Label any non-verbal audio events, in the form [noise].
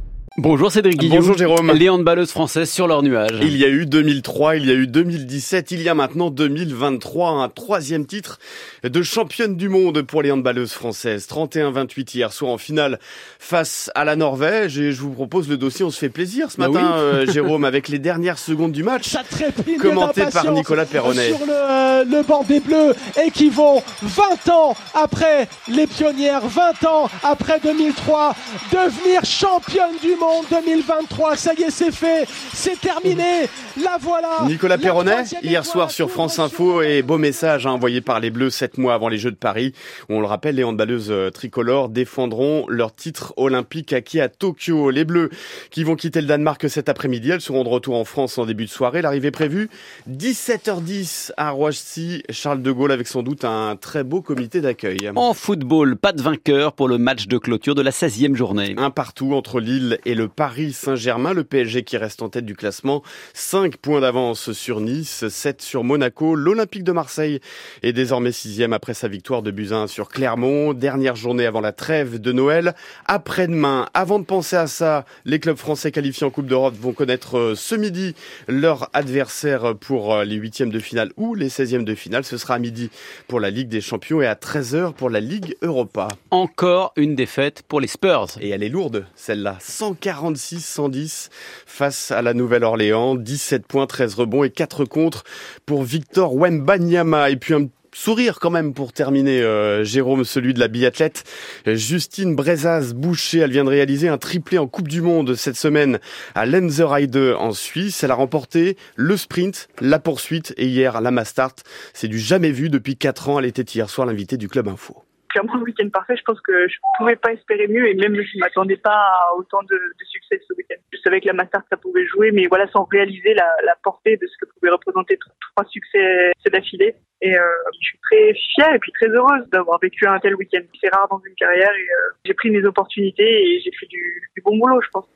Bonjour Cédric Guillaume. Bonjour Jérôme. Les handballeuses françaises sur leur nuage. Il y a eu 2003, il y a eu 2017, il y a maintenant 2023, un troisième titre de championne du monde pour les handballeuses françaises. 31-28 hier soir en finale face à la Norvège et je vous propose le dossier, on se fait plaisir ce Bah matin oui. euh, [laughs] Jérôme avec les dernières secondes du match. Commenté par Nicolas Perronnet. Sur le, euh, le banc des Bleus et qui vont 20 ans après les pionnières, 20 ans après 2003, devenir championne du monde 2023. Ça y est, c'est fait, c'est terminé. La voilà. Nicolas La Perronnet, hier soir sur France Info et beau message hein, envoyé par les Bleus sept mois avant les Jeux de Paris. Où on le rappelle, les handballeuses euh, tricolores défendront leur titre olympique acquis à Tokyo. Les Bleus qui vont quitter le Danemark cet après-midi, elles seront de retour en France en début de soirée. L'arrivée prévue 17h10 à Roissy. Charles de Gaulle avec sans doute un très beau comité d'accueil. En football, pas de vainqueur pour le match de clôture de la 16e journée. Un partout entre Lille et le Paris Saint-Germain. Le PSG qui reste en tête du classement. 5 points d'avance sur Nice, 7 sur Monaco. L'Olympique de Marseille est désormais sixième après sa victoire de Buzyn sur Clermont. Dernière journée avant la trêve de Noël. Après-demain, avant de penser à ça, les clubs français qualifiés en Coupe d'Europe vont connaître euh, ce midi leur adversaire pour euh, les huitièmes de finale ou les seizièmes de finale. Ce sera à midi pour la Ligue des Champions et à 13h pour la Ligue Europa. Encore une défaite pour les Spurs. Et elle est lourde, celle-là. 146-110 face à la Nouvelle-Orléans. 17 points, 13 rebonds et 4 contre pour Victor Wembanyama. Et puis un sourire quand même pour terminer, euh, Jérôme, celui de la biathlète. Justine Brezaz-Boucher, elle vient de réaliser un triplé en Coupe du Monde cette semaine à Lenzerheide en Suisse. Elle a remporté le sprint, la poursuite et hier la mass start. C'est du jamais vu depuis 4 ans. Elle était hier soir l'invitée du Club Info. Clairement le week-end parfait. Je pense que je pouvais pas espérer mieux et même je m'attendais pas à autant de, de succès ce week-end. Je savais que la Master ça pouvait jouer, mais voilà sans réaliser la, la portée de ce que pouvait représenter trois succès d'affilée. Et euh, je suis très fière et puis très heureuse d'avoir vécu un tel week-end. C'est rare dans une carrière et euh, j'ai pris mes opportunités et j'ai fait du, du bon boulot, je pense.